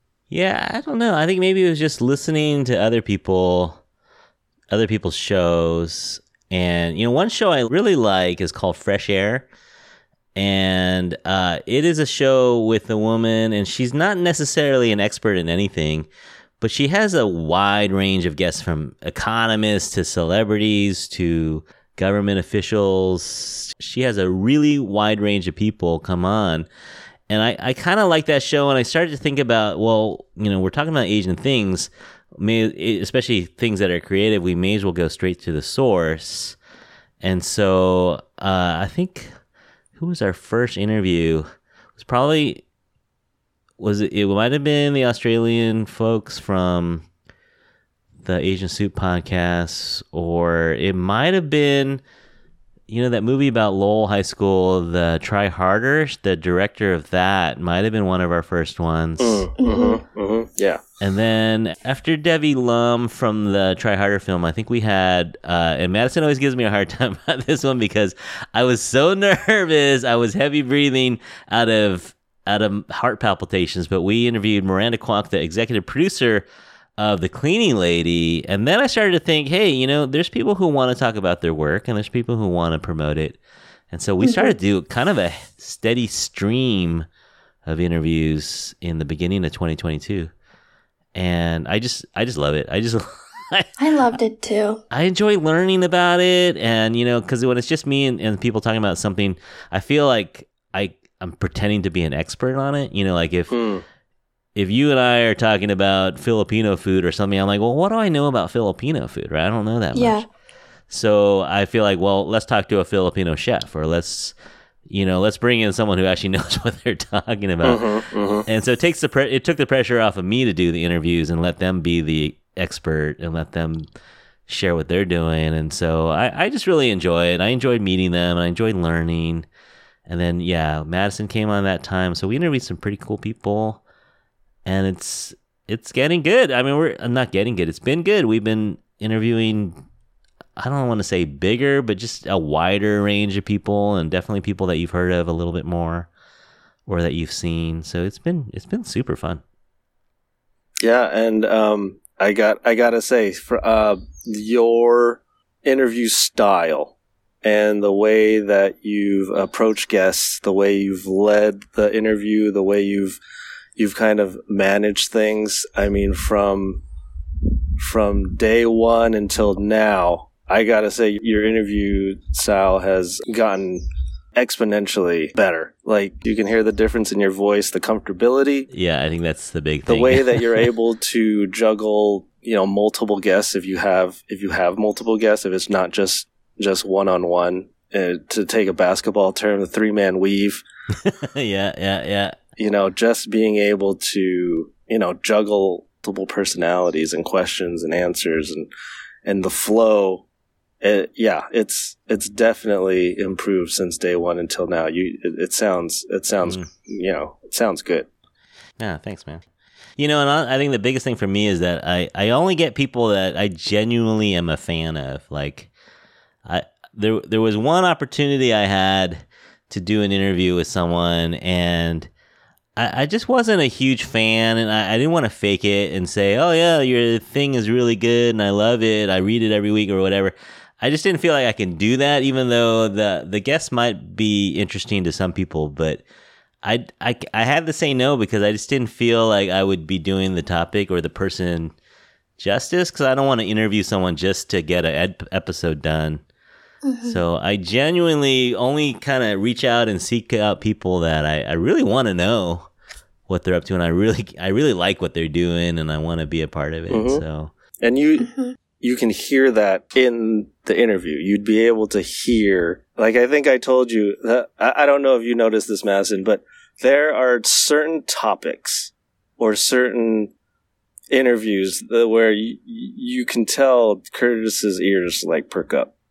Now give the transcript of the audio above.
Yeah, I don't know. I think maybe it was just listening to other people, other people's shows, and you know, one show I really like is called Fresh Air, and uh, it is a show with a woman, and she's not necessarily an expert in anything, but she has a wide range of guests from economists to celebrities to government officials. She has a really wide range of people come on. And I, I kind of like that show, and I started to think about, well, you know, we're talking about Asian things, may, especially things that are creative. We may as well go straight to the source. And so uh, I think who was our first interview? It was probably was it? It might have been the Australian folks from the Asian Soup podcast, or it might have been you know that movie about Lowell High School, the Try Harder. The director of that might have been one of our first ones. Mm, mm-hmm, mm-hmm, yeah. And then after Debbie Lum from the Try Harder film, I think we had, uh, and Madison always gives me a hard time about this one because I was so nervous. I was heavy breathing out of out of heart palpitations. But we interviewed Miranda Kwok, the executive producer of the cleaning lady. And then I started to think, hey, you know, there's people who want to talk about their work and there's people who want to promote it. And so we started to do kind of a steady stream of interviews in the beginning of 2022. And I just I just love it. I just I loved it too. I enjoy learning about it and you know cuz when it's just me and, and people talking about something, I feel like I I'm pretending to be an expert on it. You know, like if Hmm. if you and I are talking about Filipino food or something, I'm like, well, what do I know about Filipino food? Right? I don't know that Yeah. much. So I feel like, well, let's talk to a Filipino chef, or let's, you know, let's bring in someone who actually knows what they're talking about. Mm-hmm, mm-hmm. And so it takes the pre- it took the pressure off of me to do the interviews and let them be the expert and let them share what they're doing. And so I, I just really enjoy it. I enjoyed meeting them and I enjoyed learning. And then yeah, Madison came on that time, so we interviewed some pretty cool people, and it's it's getting good. I mean, we're uh, not getting good. It's been good. We've been interviewing. I don't want to say bigger, but just a wider range of people, and definitely people that you've heard of a little bit more, or that you've seen. So it's been it's been super fun. Yeah, and um, I got I gotta say, for uh, your interview style and the way that you've approached guests, the way you've led the interview, the way you've you've kind of managed things. I mean, from from day one until now, I gotta say, your interview style has gotten exponentially better. Like you can hear the difference in your voice, the comfortability, Yeah, I think that's the big thing. the way that you're able to juggle you know multiple guests if you have if you have multiple guests if it's not just just one on one to take a basketball term the three man weave yeah, yeah, yeah. you know just being able to you know juggle multiple personalities and questions and answers and and the flow it, yeah it's it's definitely improved since day one until now you it, it sounds it sounds Mm. you know it sounds good Yeah, thanks, man. You know, and I, I think the biggest thing for me is that I, I only get people that I genuinely am a fan of. Like, I there there was one opportunity I had to do an interview with someone, and I, I just wasn't a huge fan, and I, I didn't want to fake it and say, "Oh yeah, your thing is really good, and I love it. I read it every week or whatever." I just didn't feel like I can do that, even though the the guests might be interesting to some people, but. I, I, I had to say no because I just didn't feel like I would be doing the topic or the person justice because I don't want to interview someone just to get an ed- episode done. So I genuinely only kind of reach out and seek out people that I, I really want to know what they're up to and I really I really like what they're doing and I want to be a part of it. Mhm. So and you Mhm. You can hear that in the interview. You'd be able to hear, like I think I told you that I, I don't know if you noticed this, Madison, but there are certain topics or certain interviews the, where you, you can tell Curtis's ears like perk up.